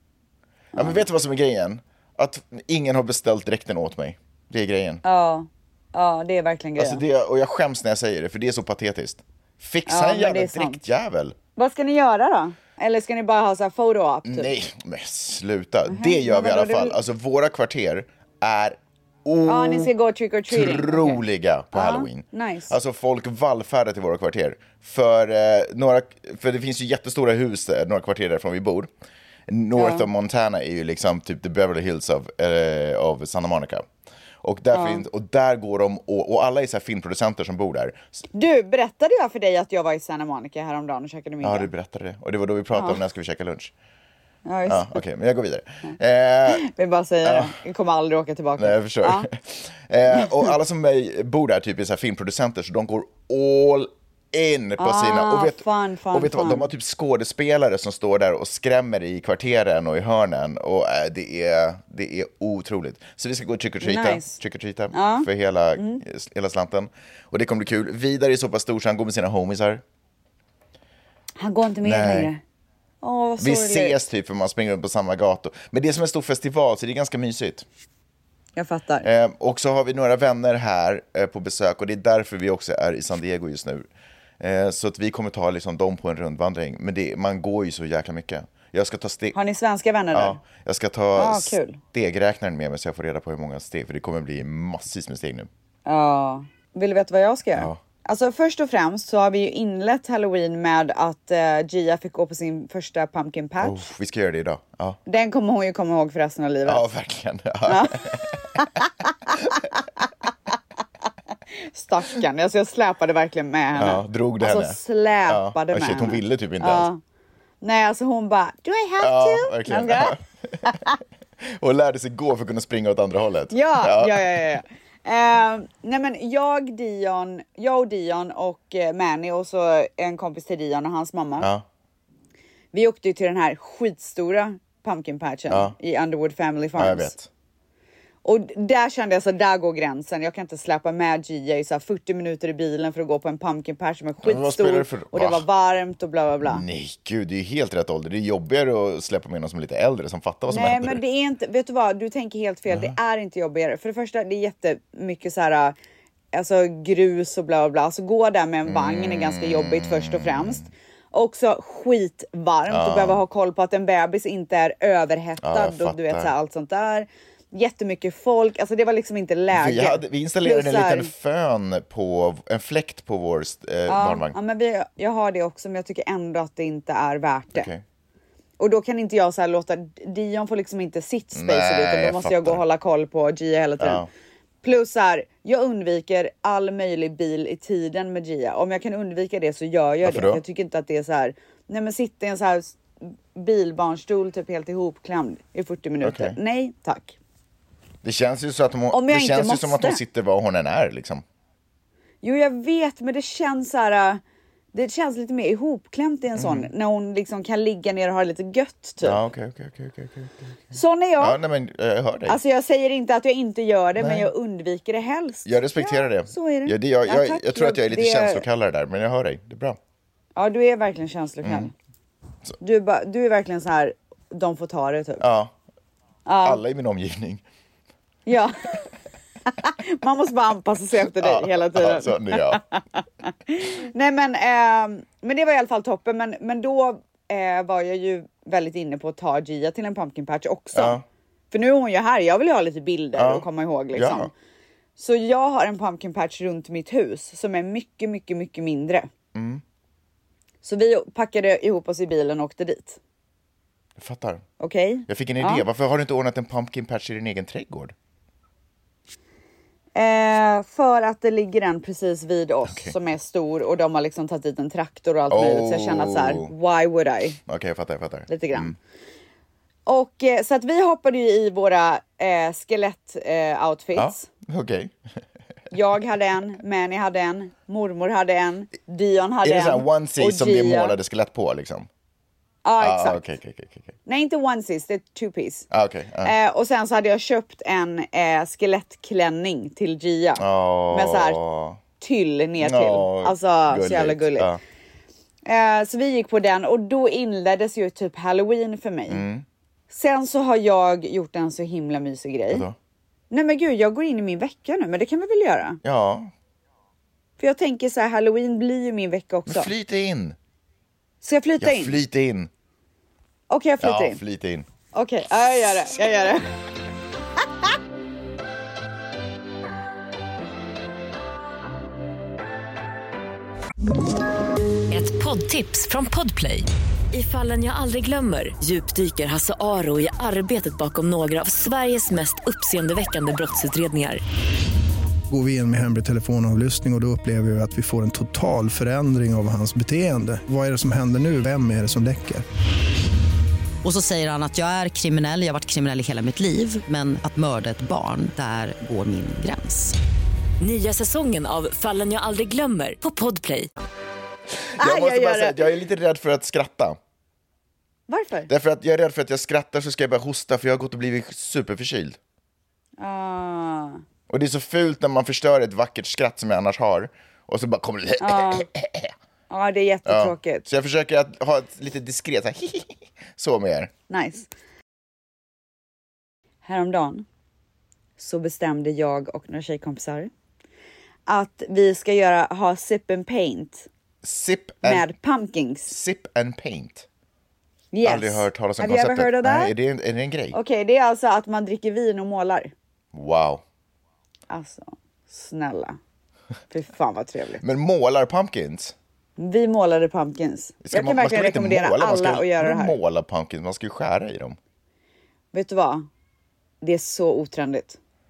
Ja, men vet du vad som är grejen? Att ingen har beställt dräkten åt mig. Det är grejen. Ja. ja, det är verkligen grejen. Alltså det, och jag skäms när jag säger det, för det är så patetiskt. Fixa Ja, en men jävla det är sant. dräktjävel. Vad ska ni göra då? Eller ska ni bara ha så här photo op? Typ? Nej, men sluta. Det gör men vi i alla vadå, det är fall. väl- Alltså våra kvarter är Ja, ni ska gå trick or treating. otroliga på halloween. nice. Alltså folk vallfärdar till våra kvarter. För, eh, några, för det finns ju jättestora hus eh, några kvarter därifrån vi bor. North Ja. of Montana är ju liksom typ the Beverly Hills av, eh, av Santa Monica. Och där, finns, och där går de, och, och alla är så här filmproducenter som bor där. Du, berättade jag för dig att jag var i Santa Monica häromdagen och käkade middag? Ja, du berättade det. Och det var då vi pratade om när ska vi käka lunch. Ja, just. Ja, Okej, men jag går vidare. Eh, Jag vill bara säga det. Jag kommer aldrig åka tillbaka. nej, jag förstår. Ja. Eh, och alla som är- bor där typ är så här filmproducenter, så de går all in på sina... Och vet, Ah, fan, fan, och vet du vad, de fan. har typ skådespelare som står där och skrämmer i kvarteren och i hörnen. Och eh, det, är, det är otroligt. Så vi ska gå och trick or treata, Nice. Mm. trick or treata för hela, hela slanten. Och det kommer bli kul. Vidar är så pass stor så han går med sina homisar. Han går inte med Nej. längre. Åh, vad Vi sorgligt. ses typ för man springer runt på samma gator. Men det är som en stor festival så det är ganska mysigt. Jag fattar. Eh, och så har vi några vänner här eh, på besök och det är därför vi också är i San Diego just nu. Eh, så att vi kommer ta liksom, dem på en rundvandring. Men det, man går ju så jäkla mycket. Jag ska ta steg... Har ni svenska vänner där? Ja, jag ska ta Ah, kul. stegräknaren med mig så jag får reda på hur många steg, för det kommer bli massvis med steg nu. Ja. Vill du veta vad jag ska göra? Ja. Alltså först och främst så har vi ju inlett halloween med att eh, Gia fick gå på sin första pumpkin patch. Oh, vi ska göra det idag. Ja, Den kommer hon ju komma ihåg för resten av livet. ja verkligen. Ja. Stackarn. Alltså jag släpade verkligen med henne. Ja, drog det alltså henne? släpade Ja. med Oh, shit, hon henne. ville typ inte ens. ja. Nej, alltså hon bara, do I have Ja, to? verkligen. Jag ska- och lärde sig gå för att kunna springa åt andra hållet. Ja, ja, ja. ja, ja. Eh, nej men jag, Dion, jag och Dion och eh, Manny och så en kompis till Dion och hans mamma. Ja. Vi åkte ju till den här skitstora pumpkin patchen Ja. i Underwood Family Farms. ja jag vet. Och d- där kände jag så där går gränsen. Jag kan inte släppa med Gia i så här 40 minuter i bilen för att gå på en pumpkin patch som är men vad spelar skitstor det för- och det Va? var varmt och bla bla bla. Nej, gud, det är ju helt rätt ålder. Det är jobbigare att släppa med någon som är lite äldre som fattar vad som Nej, händer. men det är inte. Vet du vad? Du tänker helt fel. Det är inte jobbigare. För det första, det är jättemycket så här. Alltså grus och bla bla bla. Så gå där med en vagn är ganska Mm. jobbigt först och främst. Också skitvarmt och behöva ha koll på att en bebis inte är Ja, överhettad jag och du vet så fattar. här, allt sånt där. Jättemycket folk. Alltså det var liksom inte läge. Vi, hade, vi installerade Plus en så här- liten fön på, en fläkt på vår eh, barnvagn. Ja, men vi, jag har det också, men jag tycker ändå att det inte är värt det. Okej. Och då kan inte jag så här låta Dion får liksom inte sitt space Nej, Nej, utan jag då måste jag gå fattar. och hålla koll på Gia hela tiden. Ja. Plus så här, jag undviker all möjlig bil i tiden med Gia. Om jag kan undvika det så gör jag Varför det. då? Jag tycker inte att det är så här. Nej, men sitta i en så här s- bilbarnstol typ helt ihopklämd i 40 minuter. Okej. Nej tack. Det känns ju, så att hon, Om jag det inte känns ju som att hon måste. sitter var hon än är. Liksom. Jo, jag vet, men det känns så här. äh, Det känns lite mer ihopklämt i en sån när hon liksom kan ligga ner och ha det lite gött typ. Mm. Ja, okej, okej, okej, okej, okej. okej. Sån är jag. Ja, nej, men eh, jag hör dig. Alltså jag säger inte att jag inte gör det, men Nej. jag undviker det helst. Jag respekterar ja, det. Så är det. Ja, det jag, Ja, jag, tack. jag tror att jag är lite Det- känslokallare där, men jag hör dig. Det är bra. Ja, du är verkligen känslokall. Mm. Du, är bara- du är verkligen så här, de får ta det typ. Ja. Alla i min omgivning. Ja. Man måste bara anpassa sig efter dig Ja, hela tiden. Ja, så, nu, ja. Nej men, eh, men det var i alla fall toppen. Men, men då eh, var jag ju väldigt inne på att ta Gia till en pumpkin patch också. Ja. För nu är hon ju här. Jag vill ju ha lite bilder Ja. och komma ihåg liksom. Ja. Så jag har en pumpkin patch runt mitt hus som är mycket, mycket, mycket mindre. Mm. Så vi packade ihop oss i bilen och åkte dit. Jag fattar. Okej? Jag fick en idé. Ja. Varför har du inte ordnat en pumpkin patch i din egen trädgård? Eh, för att det ligger en precis vid oss Okej. som är stor och de har liksom tagit dit en traktor och allt möjligt. Så jag känner att så här, Oh. Mm. why would I? Okej, jag fattar. Jag fattar. lite grann. Och eh, så att vi hoppade ju i våra eh, skelett eh, Ja, outfits. okej. Jag hade en, Manny hade en, mormor hade en, Dion hade Är det en. så här onesie och som det är Gia- målade skelett på liksom? Ja, exakt. okej, okej, okej, okej. Nej, inte onesies, det är two piece. Ah, okej, ja. Eh, och sen så hade jag köpt en eh, skelettklänning till Gia. Åh. Med Eh, så här tyll ner till. Ah. Ja, alltså så jävla Ah. gulligt. Ah. gulligt. Ja. Eh, så vi gick på den och då inleddes ju typ halloween för mig. Mm. Sen så har jag gjort en så himla mysig grej. Vadå? Nej men gud, jag går in i min vecka nu, men det kan vi väl göra? Ja, För jag tänker så här, halloween blir ju min vecka också. men flyt in. Ska jag flytta Ja, in? flyt in. Okej, jag flyter Ja, in. flyt in. Okej, ja, jag gör det. Jag gör det. Ett poddtips från Podplay. I fallen jag aldrig glömmer djupdyker Hasse Aro i arbetet bakom några av Sveriges mest uppseendeväckande brottsutredningar. Går vi in med hemlig telefonavlyssning och, och då upplever vi att vi får en total förändring av hans beteende. Vad är det som händer nu? Vem är det som läcker? Och så säger han att jag är kriminell, jag har varit kriminell i hela mitt liv men att mörda ett barn, där går min gräns. Nya säsongen av Fallen jag aldrig glömmer på Podplay. Ah, jag Jag måste bara gör säga det. att jag är lite rädd för att skratta. Varför? Därför att jag är rädd för att jag skrattar så ska jag börja hosta för jag har gått och blivit superförkyld. Ah. Och det är så fult när man förstör ett vackert skratt som jag annars har. Och så bara kommer det... Ah. Ja, det är jättetråkigt. Så jag försöker att ha ett lite diskret så, här, så med er. Nice. Häromdagen så bestämde jag och några tjejkompisar att vi ska göra, ha sip and paint Sip and, med pumpkins. sip and paint. Yes. Aldrig hört talas om Have you konceptet. ever heard of that? Nej, är, det en, är det en grej? Okej, det är alltså att man dricker vin och målar. Wow. Alltså, snälla. Fy fan vad trevligt. Men målar pumpkins? Vi målade pumpkins. Ska jag kan man verkligen ska väl inte rekommendera måla, man alla ska att göra det man här. måla pumpkins, man ska ju skära i dem. Vet du vad? Det är så otrendigt.